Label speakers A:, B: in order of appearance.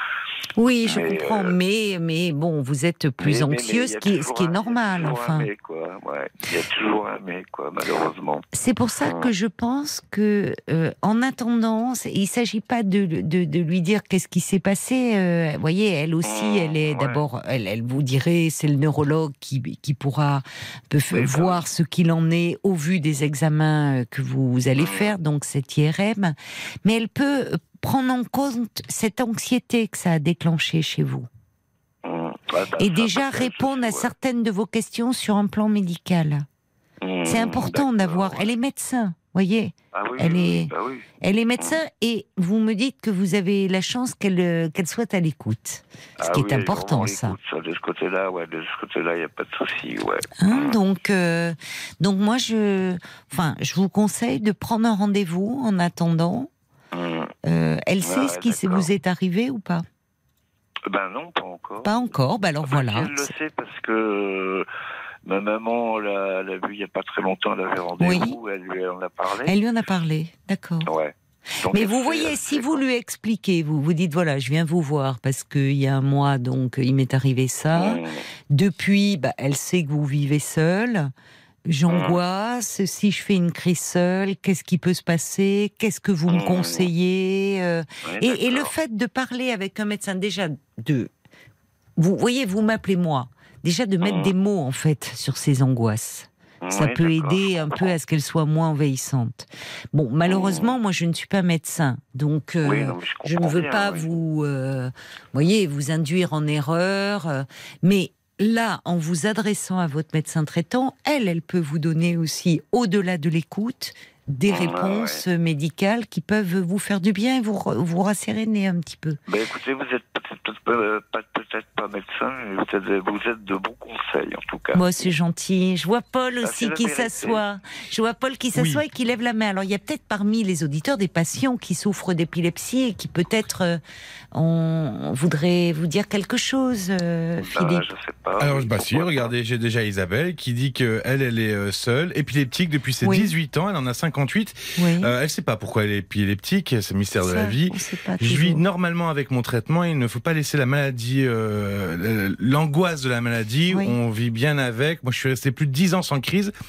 A: Oui, je
B: mais,
A: comprends.
B: euh,
A: Mais, mais bon, vous êtes plus
B: Mais-
A: anxieux, ce qui, est- ce qui normal, enfin.
B: mais, quoi. Ouais. Il y a toujours un mais, quoi, malheureusement.
A: C'est pour ça que je pense que, euh, en attendant, il s'agit pas de, de, de lui dire qu'est-ce qui s'est passé. euh, vous voyez, elle aussi,
B: Mmh,
A: elle est
B: ouais.
A: d'abord, elle, elle vous dirait, c'est le neurologue qui, qui pourra peut
B: bah
A: voir ce qu'il en est au vu des examens euh, que vous allez
B: Mmh.
A: faire, donc cette IRM. Mais elle peut prendre en compte cette anxiété que ça a déclenché chez vous.
B: Mmh. Bah,
A: Et déjà répondre à certaines de vos questions sur un plan médical.
B: Mmh,
A: C'est important d'avoir. Elle est médecin, voyez.
B: Ah oui,
A: elle est-
B: bah oui.
A: Elle est médecin et vous me dites que vous avez la chance qu'elle euh, qu'elle soit à l'écoute. Ce
B: Ah
A: qui
B: oui,
A: est important, ça.
B: De ce côté-là, ouais, de ce côté-là, il n'y a pas de souci, ouais.
A: Hein, donc, euh, donc moi, je, enfin, je vous conseille de prendre un rendez-vous en attendant.
B: Mmh.
A: Euh, elle sait ce qui vous est arrivé ou pas?
B: Ben non, pas encore.
A: Pas encore. Bah alors
B: Ah
A: voilà.
B: Elle le sait parce que euh, ma maman l'a l'a vu il n'y a pas très longtemps, elle avait rendez-vous, elle lui en a parlé.
A: Elle lui en a parlé. D'accord.
B: Ouais. Donc,
A: Mais vous voyez, si vous lui expliquez, vous vous dites voilà, je viens vous voir parce qu'il y a un mois, donc il m'est arrivé ça.
B: Mmh.
A: Depuis, bah, elle sait que vous vivez seul. J'angoisse. Si je fais une crise seule, qu'est-ce qui peut se passer? Qu'est-ce que vous me
B: Mmh.
A: conseillez Euh, et, et le fait de parler avec un médecin, déjà de, vous voyez, vous m'appelez moi. Déjà de mettre
B: Mmh.
A: des mots en fait sur ces angoisses. Ça peut aider un peu à ce qu'elle soit moins envahissante. Bon, malheureusement, moi, je ne suis pas médecin, donc euh,
B: Oui, non, mais je
A: je ne veux
B: bien,
A: pas
B: oui.
A: vous, euh, voyez, vous induire en erreur. euh, mais là, en vous adressant à votre médecin traitant, elle, elle peut vous donner aussi, au-delà de l'écoute, des
B: Ah,
A: réponses médicales qui peuvent vous faire du bien et vous, vous rasséréner un petit peu.
B: Ben, écoutez, vous êtes peut-être peut-être pas, médecin, mais vous êtes, vous êtes de bons conseils, en tout cas.
A: Moi, c'est gentil. Je vois Paul
B: Ah,
A: aussi qui s'assoit. Je vois Paul qui s'assoit
C: Oui.
A: et qui lève la main. Alors, il y a peut-être parmi les auditeurs des patients qui souffrent d'épilepsie et qui peut-être euh, on voudrait vous dire quelque chose, euh,
B: Ben,
A: Philippe.
B: je sais pas.
C: Alors, bah si, regardez, j'ai déjà Isabelle qui dit que elle, elle est euh, seule, épileptique depuis ses
A: Oui.
C: 18 ans, elle en a 58.
A: Oui.
C: Euh, elle sait pas pourquoi elle est épileptique, c'est le mystère de la vie. Je vis normalement avec mon traitement. Il ne faut pas laisser la maladie, euh, l'angoisse de la maladie.
A: Oui.
C: On vit bien avec. Moi, je suis resté plus de 10 ans sans crise.